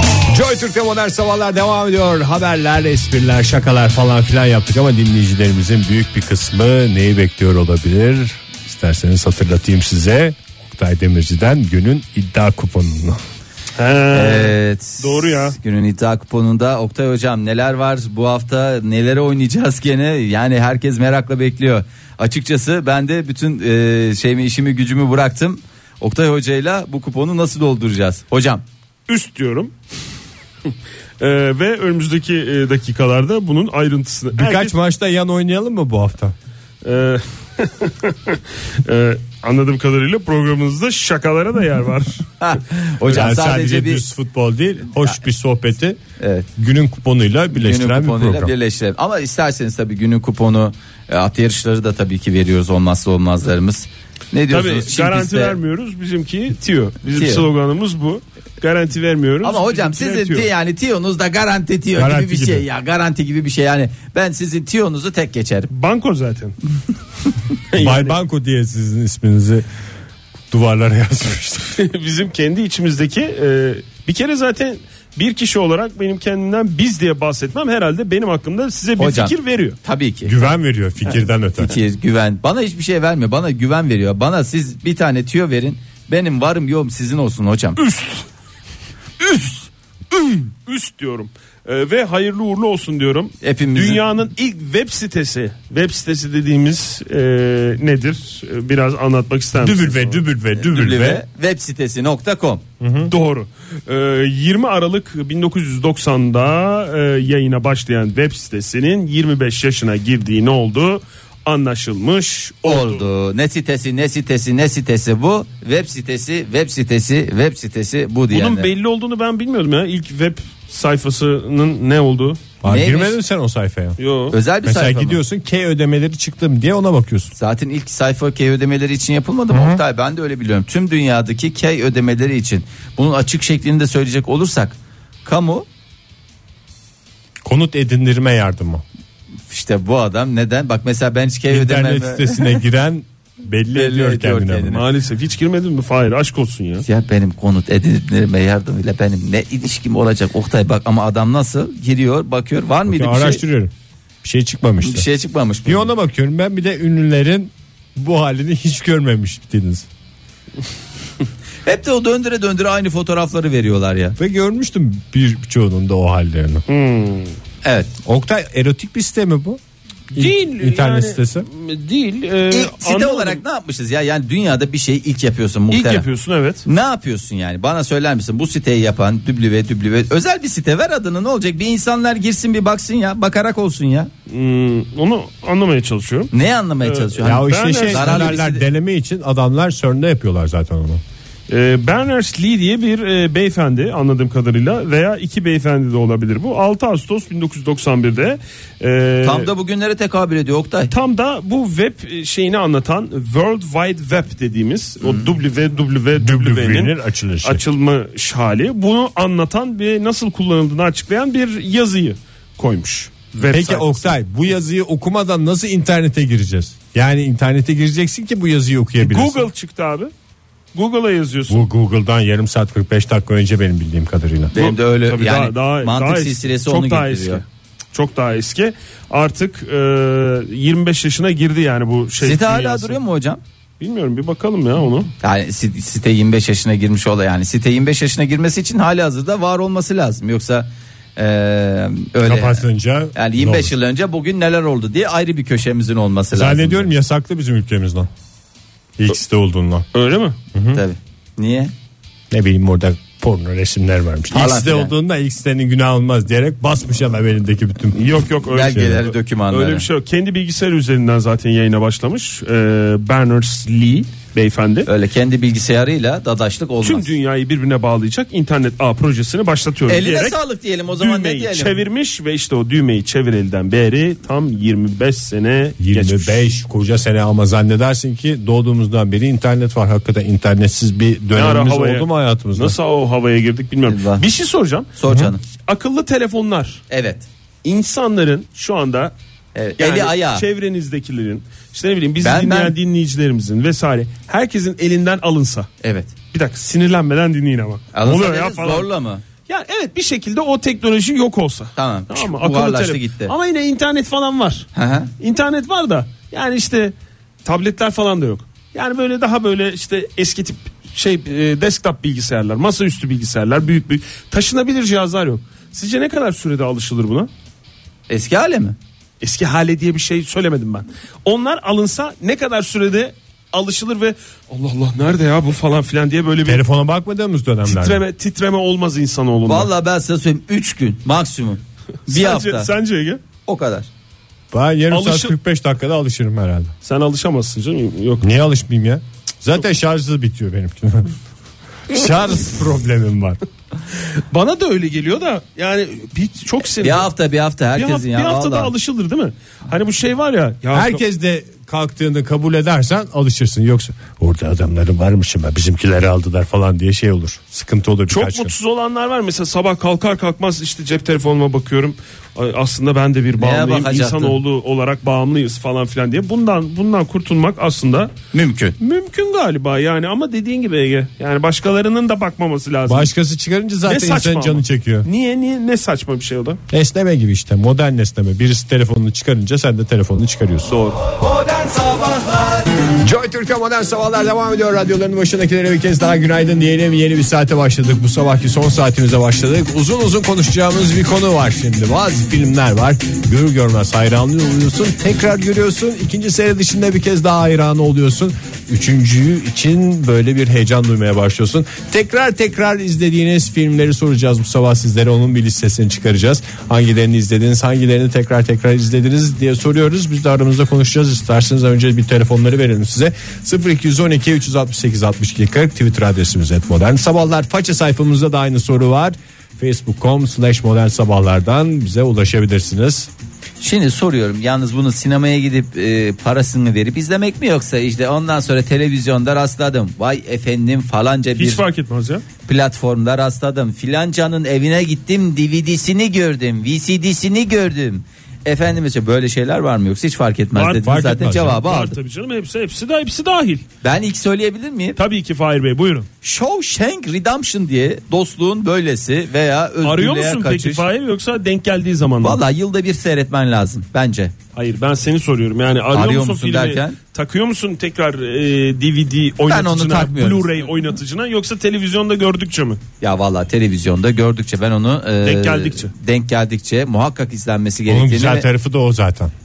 Joy Türk'te modern sabahlar devam ediyor. Haberler, espriler, şakalar falan filan yaptık ama dinleyicilerimizin büyük bir kısmı neyi bekliyor olabilir? İsterseniz hatırlatayım size. Oktay Demirci'den günün iddia kuponunu. Evet. Doğru ya. Günün iddia kuponunda Oktay hocam neler var bu hafta nelere oynayacağız gene yani herkes merakla bekliyor. Açıkçası ben de bütün e, şeyimi işimi gücümü bıraktım. Oktay hocayla bu kuponu nasıl dolduracağız? Hocam üst diyorum. Ee, ve önümüzdeki e, dakikalarda bunun ayrıntısını Birkaç Herkes- maçta yan oynayalım mı bu hafta? Ee, e, anladığım kadarıyla programınızda şakalara da yer var. hocam Yani sadece, bir düz futbol değil, hoş bir sohbeti Evet. günün kuponuyla birleştiren günün bir kuponuyla program. birleştirelim. Ama isterseniz tabii günün kuponu e, at yarışları da tabii ki veriyoruz olmazsa olmazlarımız. Ne Tabii diyorsunuz? Çift garanti liste- vermiyoruz. Bizimki tiyo. Bizim Tiyo. sloganımız bu. Garanti vermiyoruz. Ama hocam Bizimkiler sizin tiyo. ti- yani tiyonuz da garanti tiyo Garanti gibi bir gibi. şey ya. Garanti gibi bir şey yani. Ben sizin tiyonuzu tek geçerim. Banko zaten. Bay Banko diye sizin isminizi duvarlara yazmıştım. Bizim kendi içimizdeki e, bir kere zaten bir kişi olarak benim kendimden biz diye bahsetmem herhalde benim hakkımda size bir Hocam. fikir veriyor. Tabii ki. Güven veriyor fikirden öte. Fikir, güven. Bana hiçbir şey vermiyor. Bana güven veriyor. Bana siz bir tane tüyo verin. Benim varım yoğum sizin olsun hocam. üst diyorum. Ee, ve hayırlı uğurlu olsun diyorum. Hepimizin. Dünyanın ilk web sitesi. Web sitesi dediğimiz e, nedir? E, Biraz anlatmak ister misiniz? Dübül ve dübül ve dübül ve Ve web sitesi nokta com. Doğru. Ee, 20 Aralık 1990'da e, yayına başlayan web sitesinin 25 yaşına girdiği ne oldu? Anlaşılmış oldu. oldu. Ne sitesi ne sitesi ne sitesi bu. Web sitesi web sitesi web sitesi bu diyenler. Bunun belli olduğunu ben bilmiyordum ya. İlk web sayfasının ne olduğu? Aa, Neymiş? girmedin mi sen o sayfaya? Yo. Özel bir Mesela sayfa mı? gidiyorsun K ödemeleri çıktım diye ona bakıyorsun. Zaten ilk sayfa key ödemeleri için yapılmadı mı Oktay? Ben de öyle biliyorum. Tüm dünyadaki key ödemeleri için. Bunun açık şeklini de söyleyecek olursak kamu Konut edindirme yardımı. işte bu adam neden? Bak mesela ben hiç key ödemem. İnternet sitesine giren belli, Belli ediyor ediyor kendini. kendini. Maalesef hiç girmedin mi? Hayır aşk olsun ya. Ya benim konut edindirme yardımıyla benim ne ilişkim olacak Oktay bak ama adam nasıl giriyor bakıyor var mıydı Ya bir şey? araştırıyorum. Bir şey çıkmamıştı. Bir şey çıkmamış. Bir ona bakıyorum ben bir de ünlülerin bu halini hiç görmemiştiniz. Hep de o döndüre döndüre aynı fotoğrafları veriyorlar ya. Ve görmüştüm birçoğunun da o hallerini. Evet. Oktay erotik bir site mi bu? İn- Değil, İnternet yani- sitesi. Değil. e, İlk site anlamadım. olarak ne yapmışız ya? Yani dünyada bir şeyi ilk yapıyorsun muhterem. İlk yapıyorsun evet. Ne yapıyorsun yani? Bana söyler misin? Bu siteyi yapan düblüve düblüve özel bir site ver adını ne olacak? Bir insanlar girsin bir baksın ya. Bakarak olsun ya. Hmm, onu anlamaya çalışıyorum. Ne anlamaya çalışıyor? Ya o Hani işte ben şey de- zararlı bir haberler site- deneme için adamlar CERN'de yapıyorlar zaten onu. Ee, Berners Lee diye bir e, beyefendi anladığım kadarıyla veya iki beyefendi de olabilir bu. 6 Ağustos 1991'de e, Tam da bugünlere tekabül ediyor Oktay. tam da bu web şeyini anlatan World Wide Web dediğimiz o WWW'nin WWW'nin Hmm. açılışı. açılmış hali. Bunu anlatan ve nasıl kullanıldığını açıklayan bir yazıyı koymuş. Web Peki sayfasına. Oktay bu yazıyı okumadan nasıl internete gireceğiz? Yani internete gireceksin ki bu yazıyı okuyabilirsin. Google çıktı abi. Google'a yazıyorsun. Bu Google'dan yarım saat 45 dakika önce benim bildiğim kadarıyla. Benim de öyle Tabii yani mantık eski. silsilesi Çok onu daha getiriyor. Eski. Çok daha eski. Artık e, 25 yaşına girdi yani bu şey. Site hala dünyası. duruyor mu hocam? Bilmiyorum bir bakalım ya onu. Yani sit- site 25 yaşına girmiş ola yani site 25 yaşına girmesi için hali hazırda var olması lazım. Yoksa eee, öyle Kapatınca yani ne 25 olur? yıl önce bugün neler oldu diye ayrı bir köşemizin olması lazım. Zannediyorum yasaklı bizim ülkemizden. X'te olduğundan. Öyle mi? Tabii. Niye? Ne bileyim orada porno resimler varmış. Falan X'te filan. olduğunda X'tenin günah olmaz diyerek basmış ama belindeki bütün. Yok yok öyle şey. Belgeleri, yok. dokümanları. Öyle bir şey yok. Kendi bilgisayar üzerinden zaten yayına başlamış. E, Berners-Lee beyefendi. Öyle kendi bilgisayarıyla dadaşlık olmaz. Tüm dünyayı birbirine bağlayacak internet ağ projesini başlatıyorum Eline diyerek sağlık diyelim o zaman ne düğmeyi diyelim? çevirmiş ve işte o düğmeyi çevir elden beri tam 25 sene 25 geçmiş. koca sene ama zannedersin ki doğduğumuzdan beri internet var. Hakikaten internetsiz bir Ne ara dönemimiz havaya- oldu mu hayatımızda? Nasıl o havaya girdik bilmiyorum. Eyvah. Bir şey soracağım. Sor canım. Akıllı telefonlar Evet. insanların şu anda Evet, yani eli ayağı. çevrenizdekilerin işte ne bileyim bizi Ben- dinleyen ben- dinleyicilerimizin vesaire herkesin elinden alınsa Evet. bir bir dakika sinirlenmeden dinleyin ama. Anlatsa Oluyor ya deriz, falan. zorla mı? Ya evet bir şekilde o teknoloji yok olsa. Tamam. mı? Buharlaştı Akıllı telefon. gitti. Ama yine internet falan var. Hı hı. İnternet var da yani işte tabletler falan da yok. Yani böyle daha böyle işte eski tip şey e, desktop bilgisayarlar, masaüstü bilgisayarlar, büyük büyük taşınabilir cihazlar yok. Sizce ne kadar sürede alışılır buna? Eski hale mi? Eski hale diye bir şey söylemedim ben. Onlar alınsa ne kadar sürede alışılır ve Allah Allah nerede ya bu falan filan diye böyle bir Telefona bakmadığımız dönemlerde. titreme titreme olmaz insanoğlunda. Vallahi ben size söyleyeyim 3 gün maksimum. Bir sence, hafta. Sence Ege? O kadar. Ben yarım Alışın- saat 45 dakikada alışırım herhalde. Sen alışamazsın canım. Yok. Niye alışmayayım ya? Zaten şarjı bitiyor benimki. Şarj problemim var. Bana da öyle geliyor da yani bir, çok sinir. Bir hafta bir hafta bir, herkesin hafta, ya. bir haftada vallahi. alışılır değil mi? Hani bu şey var ya. ya Herkes de kalktığını kabul edersen alışırsın. Yoksa orada adamları varmış ama bizimkileri aldılar falan diye şey olur. Sıkıntı olur Çok birkaç gün. mutsuz olanlar var mesela sabah kalkar kalkmaz işte cep telefonuma bakıyorum. Ay, Aslında ben de bir bağımlıyım. bakacaktın? İnsanoğlu olarak bağımlıyız falan filan diye. Bundan bundan kurtulmak aslında Mümkün. mümkün galiba yani ama dediğin gibi Ege. Yani başkalarının da bakmaması lazım. Başkası çıkarınca Ne zaten saçma insanın canı ama. çekiyor. Niye niye ne saçma bir şey o da? Esneme gibi işte modern esneme. Birisi telefonunu çıkarınca sen de telefonunu çıkarıyorsun. Doğru. Joy Türk'e modern sabahlar devam ediyor. Radyoların başındakilere bir kez daha günaydın diyelim. Yeni bir saate başladık. Bu sabahki son saatimize başladık. Uzun uzun konuşacağımız bir konu var şimdi. Bazı filmler var. Görür görmez hayranlı oluyorsun. Tekrar görüyorsun. İkinci seyredişinde bir kez daha hayranı oluyorsun. Üçüncüyü için böyle bir heyecan duymaya başlıyorsun. Tekrar tekrar izlediğiniz filmleri soracağız bu sabah sizlere. Onun bir listesini çıkaracağız. Hangilerini izlediniz, hangilerini tekrar tekrar izlediniz diye soruyoruz. Biz de aramızda konuşacağız. İsterseniz önce bir telefonları verelim size. 0212 368 62 40 Twitter adresimiz et modern sabahlar. Faça sayfamızda da aynı soru var. Facebook.com slash modern sabahlardan bize ulaşabilirsiniz. Şimdi soruyorum yalnız bunu sinemaya gidip e, parasını verip izlemek mi yoksa işte ondan sonra televizyonda rastladım. Vay efendim falanca bir Hiç fark etmez ya. platformda rastladım. Filancanın evine gittim DVD'sini gördüm VCD'sini gördüm. Efendim mesela böyle şeyler var mı yoksa hiç fark etmez Var, dediniz fark zaten etmez cevabı Var aldım. tabii canım hepsi hepsi de hepsi dahil. Ben ilk söyleyebilir miyim? Tabii ki Fahir Bey buyurun. Shawshank Redemption diye dostluğun böylesi veya özgürlüğe Arıyor musun kaçış. peki Fahir yoksa denk geldiği zaman mı? Valla yılda bir seyretmen lazım bence. Hayır ben seni soruyorum yani arıyor, Arıyor musun, musun filmi derken? takıyor musun tekrar e, DVD onu oynatıcına takmıyorum. Blu-ray oynatıcına yoksa televizyonda gördükçe mi? Ya valla televizyonda gördükçe ben onu e, Denk geldikçe. denk geldikçe muhakkak izlenmesi Onun gerektiğini. güzel ve- tarafı da o zaten.